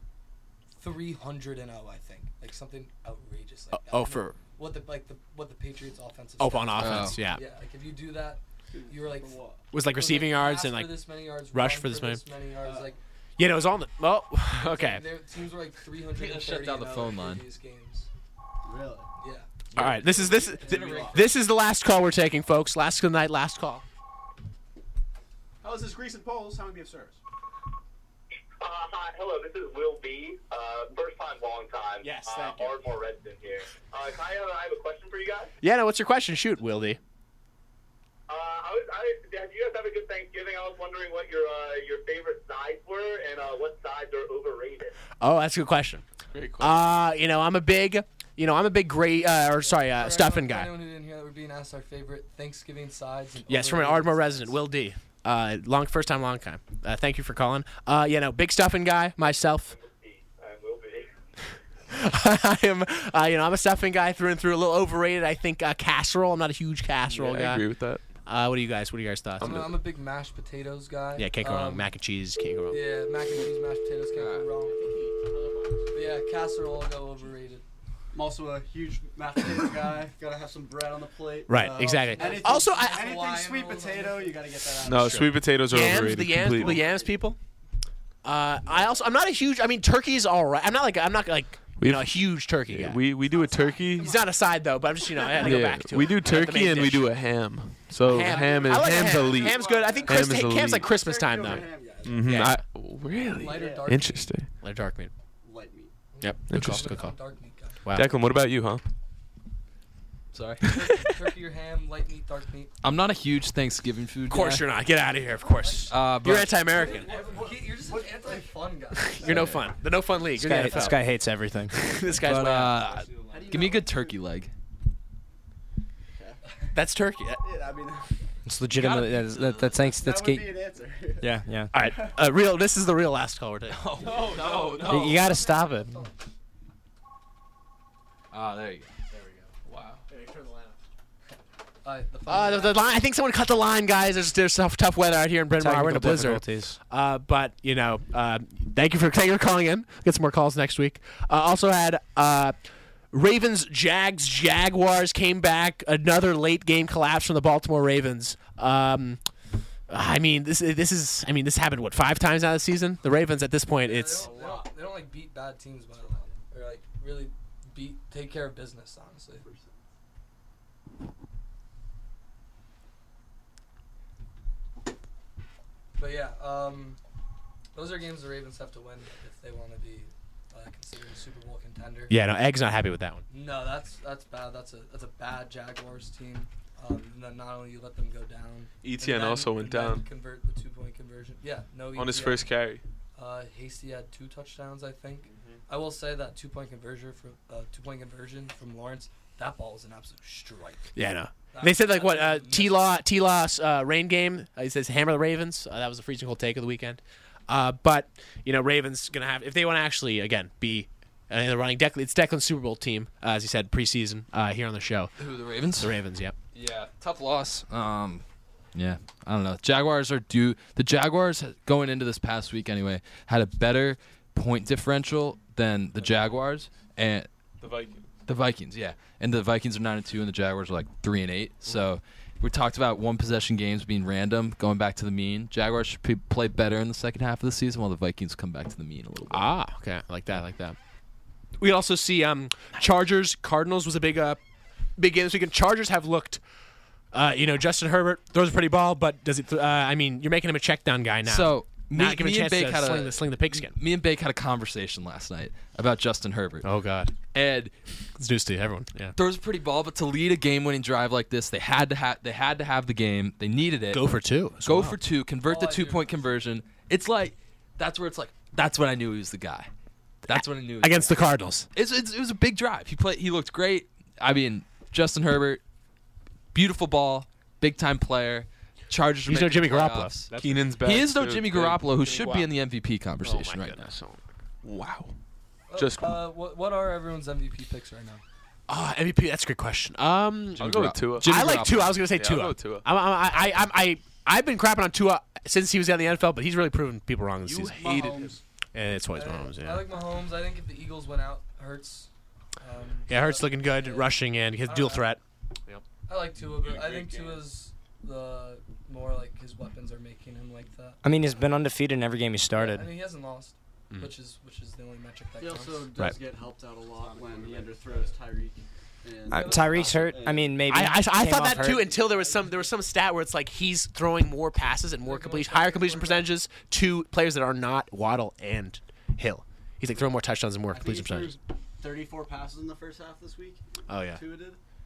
300 and 0, I think, like something outrageous like that. Oh, And for what the like the what the Patriots offensive. oh stats on are. offense, Oh. yeah. Yeah, like if you do that, you were like For what? was like receiving yards pass and for like this many yards, rush run for this many- Uh, yards. like yeah, no, it was on the oh okay. their teams were like 300. Shut down the phone line. Games. Really? Yeah. All right, this is this is- It's gonna be rough. this is the last call we're taking, folks. Last good night, last call. How is this Grease and Poles? How many be of service? Uh, hi, hello, this is Will B. Uh, first time, long time. Yes, uh, thank you. Ardmore resident here. Uh, can I, have, I have a question for you guys. Yeah, no, what's your question? Shoot, Wildy. Uh, I was, I, did you guys have a good Thanksgiving? I was wondering what your uh, your favorite sides were and uh, what sides are overrated. Oh, that's a good question. Uh, you know, I'm a big, you know, I'm a big gray, uh, or sorry, uh, For stuffing anyone- for guy. Anyone who didn't hear that, we're being asked our favorite Thanksgiving sides. and Yes, from an overrated Ardmore sides. resident, Will D. Uh, long first time, long time. Uh, thank you for calling. Uh, you know, big stuffing guy myself. I will be. I am, uh, you know, I'm a stuffing guy through and through. A little overrated, I think. Uh, casserole. I'm not a huge casserole I agree guy. with that. Uh, what do you guys? What are you guys thoughts? I'm a, I'm a big mashed potatoes guy. yeah, can't go wrong. Um, Mac and cheese, can't go wrong. Yeah, mac and cheese, mashed potatoes can't go wrong. But yeah, casserole though overrated. I'm also a huge mashed potato guy. Gotta have some bread on the plate. Right, Uh, exactly. Anything, Also, I, anything Hawaiian sweet rolls. potato, you gotta get that out. No, sweet potatoes are yams, overrated. the yams, completely. the yams people. Uh, I also, I'm not a huge. I mean, turkey's all right. I'm not like, I'm not like, you We've- know, a huge turkey guy. We we do a turkey. He's not a side though, but I'm just you know I had to go back to we it. do That's the turkey main and we dish. do a ham. So ham, is I like ham's ham. elite. Ham's good. I think Ham Chris, is ham's like elite. Christmas time though. Mhm, Yeah. I- really Light or Yeah. dark. interesting. Like dark meat. Light meat. Yep. Good call. Interesting. Good call. meat. Dark meat guy. Wow. Declan, what about you, huh? Sorry. Turkey or ham, light meat, dark meat. I'm not a huge Thanksgiving food. Of course you're not. Get out of here. Of course. Uh, but You're anti-American. He- You're just an anti-fun guy. You're no fun. The no fun league. You're guy, the this NFL. guy hates everything. This guy's but, way out. uh, give me a good turkey leg. That's turkey. Uh, Yeah, I mean, that It's legitimately that's that, that's thanks that's would gate. be an answer. Yeah, yeah. All right. Uh, real. This is the real last call we're taking. Oh, No, no. You, you gotta stop it. Ah, there you go. Uh, the fun Uh, the, the line, I think someone cut the line, guys. There's there's tough, tough weather out here in Bryn Mawr. We're in a Technical blizzard. difficulties. Uh, but you know, uh, thank you for thank you for calling in. Get some more calls next week. Uh, also had uh, Ravens, Jags, Jaguars came back. Another late game collapse from the Baltimore Ravens. Um, I mean, this this is I mean this happened what five times out of the season. The Ravens at this point, They it's don't, they, don't, they don't like beat bad teams by a lot, or like really beat take care of business. Honestly, but yeah, um, those are games the Ravens have to win if they want to be uh, considered a Super Bowl contender. yeah. No, Egg's not happy with that one. No, that's that's bad. That's a that's a bad Jaguars team. Um, and then not only you let them go down. and ETN then- E also went and then down. Convert the two point conversion. Yeah, no. E On his ETN. first carry. Uh, Hasty had two touchdowns, I think. Mm-hmm. I will say that two point conversion from uh, two point conversion from Lawrence. That ball is an absolute strike. Yeah, no. That- They said like what uh, that's a T Law T Law's uh, rain game. Uh, he says hammer the Ravens. Uh, that was a freezing cold take of the weekend. Uh, but you know Ravens gonna have if they want to actually again be uh, in the running. Declan, it's Declan's Super Bowl team uh, as he said preseason uh, here on the show. Who the Ravens? The Ravens, yep. Yeah, tough loss. Um, yeah, I don't know. Jaguars are due. The Jaguars going into this past week anyway had a better point differential than the Jaguars and The Vikings. the Vikings. Yeah, and the Vikings are nine and two, and the Jaguars are like three and eight. So we talked about one possession games being random, going back to the mean. Jaguars should p- play better in the second half of the season, while the Vikings come back to the mean a little bit. Ah, okay, I like that, I like that. We also see um, Chargers Cardinals was a big uh, big game this weekend. Chargers have looked. Uh, you know, Justin Herbert throws a pretty ball, but does it? Th- uh, I mean, you're making him a check down guy now. So not me, give him a me chance and Bake to had sling a the sling the pigskin. Me and Bake had a conversation last night about Justin Herbert, Oh God, and it's news to everyone. Yeah. throws a pretty ball, but to lead a game-winning drive like this, they had to have they had to have the game. They needed it. Go for two. as Go well. for two. Convert the Oh, I do. two-point conversion. It's like that's where it's like that's when I knew he was the guy. That's when I knew. He was against the Cardinals. it's, it's, it was a big drive. He played. He looked great. I mean, Justin Herbert, beautiful ball, big time player. Chargers. are He's no making Jimmy the Garoppolo. playoffs. That's- Keenan's back. He is no too. Jimmy They- Garoppolo, who Jimmy should Garoppolo. be in the MVP Oh conversation my right goodness. Oh Wow. Uh, Just- uh, what, what are everyone's MVP picks right now? Ah, MVP. That's a good question. Um, I'll go with Tua. Jimmy I like Garoppolo. Tua. I was gonna say Yeah, I'll Tua. go with Tua. I'm, I'm, I, I, I'm, I, I've been crapping on Tua since he was out of the NFL, but he's really proven people wrong this You season. hated him. Mahomes. And it's always I- Mahomes. I Yeah, like Mahomes. I think if the Eagles went out, Hurts. Um, yeah. Hurts but looking good, rushing and his I dual don't know. threat. I like Tua, but I think Great game. Tua's the more like his weapons are making him like that. I mean, he's been undefeated in every game he started. I mean, he hasn't lost, Mm. which is which is the only metric that He counts. also does Right. get helped out a lot when he underthrows Tyreek. and- I- Uh, Tyreek's hurt. I mean, maybe. I, I, I Came thought off that too hurt. until there was some there was some stat where it's like he's throwing more passes and more completion, higher completion percentages to players that are not Waddle and Hill. He's like throwing more touchdowns and more I think he completion threw percentages. 34 passes in the first half this week. Oh yeah, Tua did.